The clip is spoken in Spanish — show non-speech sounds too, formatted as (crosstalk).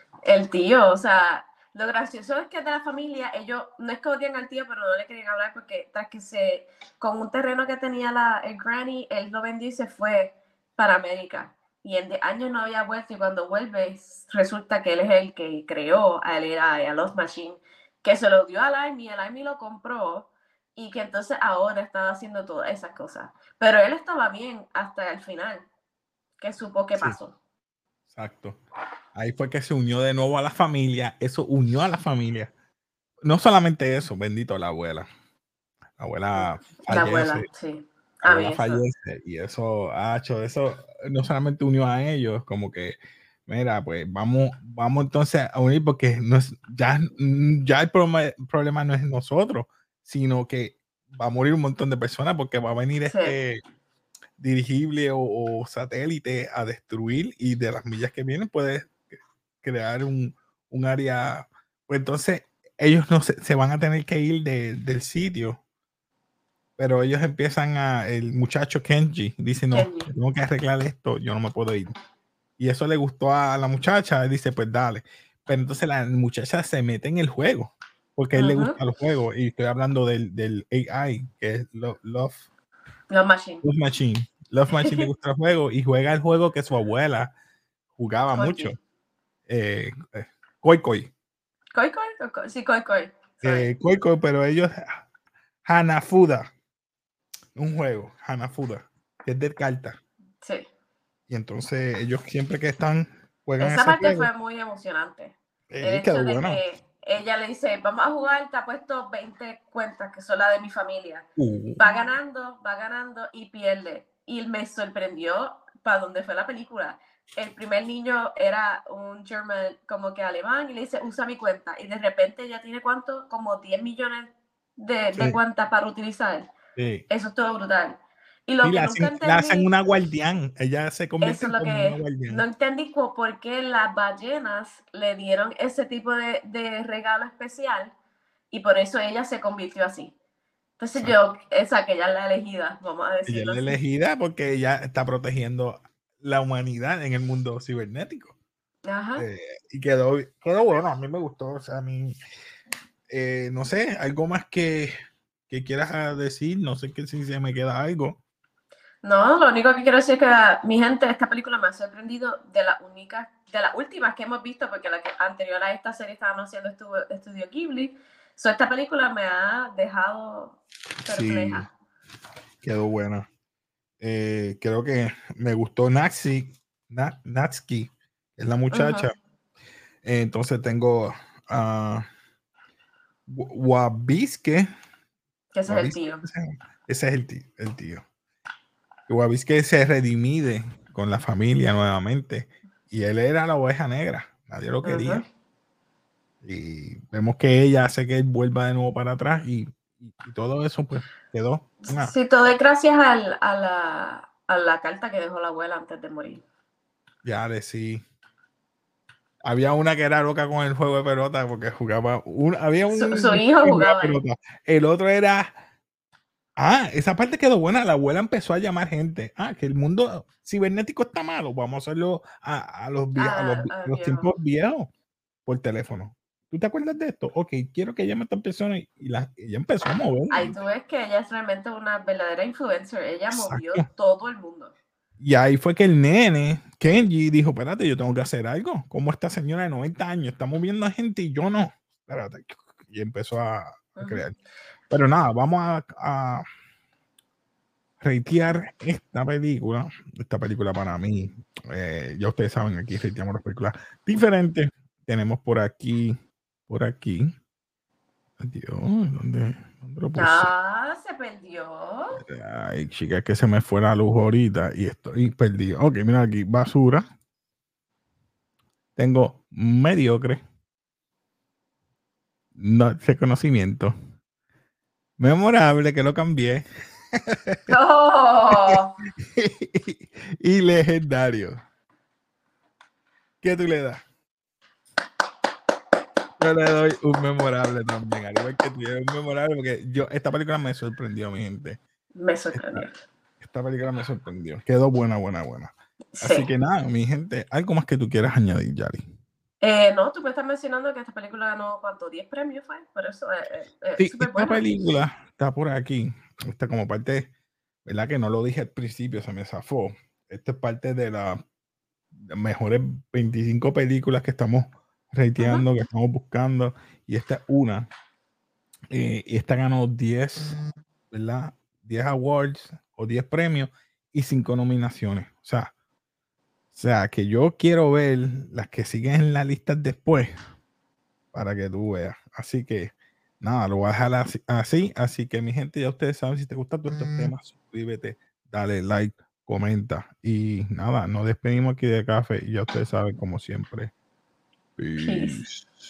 El tío, o sea, lo gracioso es que de la familia, ellos no es que odian al tío, pero no le querían hablar porque tras que se, con un terreno que tenía la, el granny, él lo vendió y se fue para América. Y en de años no había vuelto y cuando vuelve resulta que él es el que creó a, a Los Machine, que se lo dio a Laimi, el Laimi lo compró y que entonces ahora estaba haciendo todas esas cosas. Pero él estaba bien hasta el final, que supo qué pasó. Exacto. Ahí fue que se unió de nuevo a la familia. Eso unió a la familia. No solamente eso, bendito la abuela. La abuela fallece. La abuela, sí. La abuela fallece. Y eso, ha hecho eso no solamente unió a ellos, como que, mira, pues vamos, vamos entonces a unir porque no es, ya, ya el problema, problema no es nosotros, sino que va a morir un montón de personas porque va a venir este dirigible o, satélite a destruir y de las millas que vienen puedes crear un, área. Pues entonces ellos no se, van a tener que ir del sitio. Pero ellos empiezan a, el muchacho Kenji dice, no, tengo que arreglar esto, yo no me puedo ir. Y eso le gustó a la muchacha, dice, pues dale. Pero entonces la muchacha se mete en el juego, porque a él le gusta el juego. Y estoy hablando del, del AI, que es Love, Love Machine. Love Machine. Love Machine le (laughs) gusta el juego y juega el juego que su abuela jugaba mucho. Eh, eh, Koi Koi. Koi Koi? Sí, Koi Koi. Eh, Koi Koi, pero ellos. Hanafuda. Un juego, Hanafuda, que es de carta. Sí. Y entonces ellos siempre que están juegan Esa parte fue muy emocionante. el hecho de que ella le dice, vamos a jugar, te ha puesto 20 cuentas que son las de mi familia. Uh. Va ganando, va ganando y pierde. Y me sorprendió para dónde fue la película. El primer niño era un German como que alemán y le dice, usa mi cuenta. Y de repente ya tiene cuánto, como 10 millones de, cuentas para utilizar. Eso es todo brutal. Y lo que la, nunca entendí, hacen una guardián, ella se convierte en una guardián. No entendí por qué las ballenas le dieron ese tipo de, regalo especial y por eso ella se convirtió así. Entonces yo, esa que ella es la elegida, vamos a decirlo. Ella es la elegida porque ella está protegiendo la humanidad en el mundo cibernético. Ajá. Eh, y quedó, quedó bueno, a mí me gustó, o sea, a mí, eh, no sé, algo más que, que quieras decir, no sé que si se me queda algo. No, lo único que quiero decir es que mi gente, esta película me ha sorprendido de las únicas, de las últimas que hemos visto, porque la que anterior a esta serie estábamos haciendo estudio, estudio Ghibli. So, esta película me ha dejado perpleja. quedó buena. Eh, creo que me gustó Natsi, Natsuki, es la muchacha. entonces tengo a Wabiske. Ese es el tío. Ese es el tío. El tío. Que se redimide con la familia nuevamente. Y él era la oveja negra, nadie lo quería. Y vemos que ella hace que él vuelva de nuevo para atrás y, todo eso pues quedó. Sí, todo es gracias a, la, a la carta que dejó la abuela antes de morir. Ya, de sí. Había una que era loca con el juego de pelota porque jugaba. Un, había un. Su, hijo jugaba. El otro era. Ah, esa parte quedó buena. La abuela empezó a llamar gente. Ah, que el mundo cibernético está malo. Vamos a hacerlo a, los, a, los, tiempos viejos por teléfono. ¿Tú te acuerdas de esto? Ok, quiero que llame a esta persona y la, ella empezó a mover. Ahí tú ves que ella es realmente una verdadera influencer. Ella movió todo el mundo. Y ahí fue que el nene, Kenji, dijo, espérate, yo tengo que hacer algo. Como esta señora de 90 años está moviendo a gente y yo no. Espérate. Y empezó a, crear. Pero nada, vamos a, a reitear esta película. Esta película para mí, eh, ya ustedes saben, aquí reiteamos las películas diferentes. Tenemos por aquí, por aquí. Adiós, ¿dónde? Ah, se perdió. Ay, chica, que se me fue la luz ahorita y estoy perdido. Ok, mira aquí, basura. Tengo mediocre. No sé conocimiento. Memorable, que lo cambié. Oh. (laughs) y legendario. ¿Qué tú le das? Yo le doy un memorable también, al igual que tú, un memorable porque yo, esta película me sorprendió, mi gente. Me sorprendió. Esta, película me sorprendió. Quedó buena, buena, buena. Así que nada, mi gente, ¿algo más que tú quieras añadir, Yari? Eh, no, tú me estás mencionando que esta película ganó, ¿cuánto? ¿10 premios fue? Por eso es, sí, esta película está por aquí. Está como parte, ¿verdad? Que no lo dije al principio, se me zafó. Esta es parte de las mejores 25 películas que estamos rateando, que estamos buscando. Y esta es una. Eh, y esta ganó 10, ¿verdad? 10 awards o 10 premios y 5 nominaciones. O sea, sea, que yo quiero ver las que siguen en la lista después para que tú veas. Así que nada, lo voy a dejar así. Así, que mi gente, ya ustedes saben, si te gustan todos estos temas, suscríbete, dale like, comenta. Y nada, nos despedimos aquí de café y ya ustedes saben, como siempre. Peace.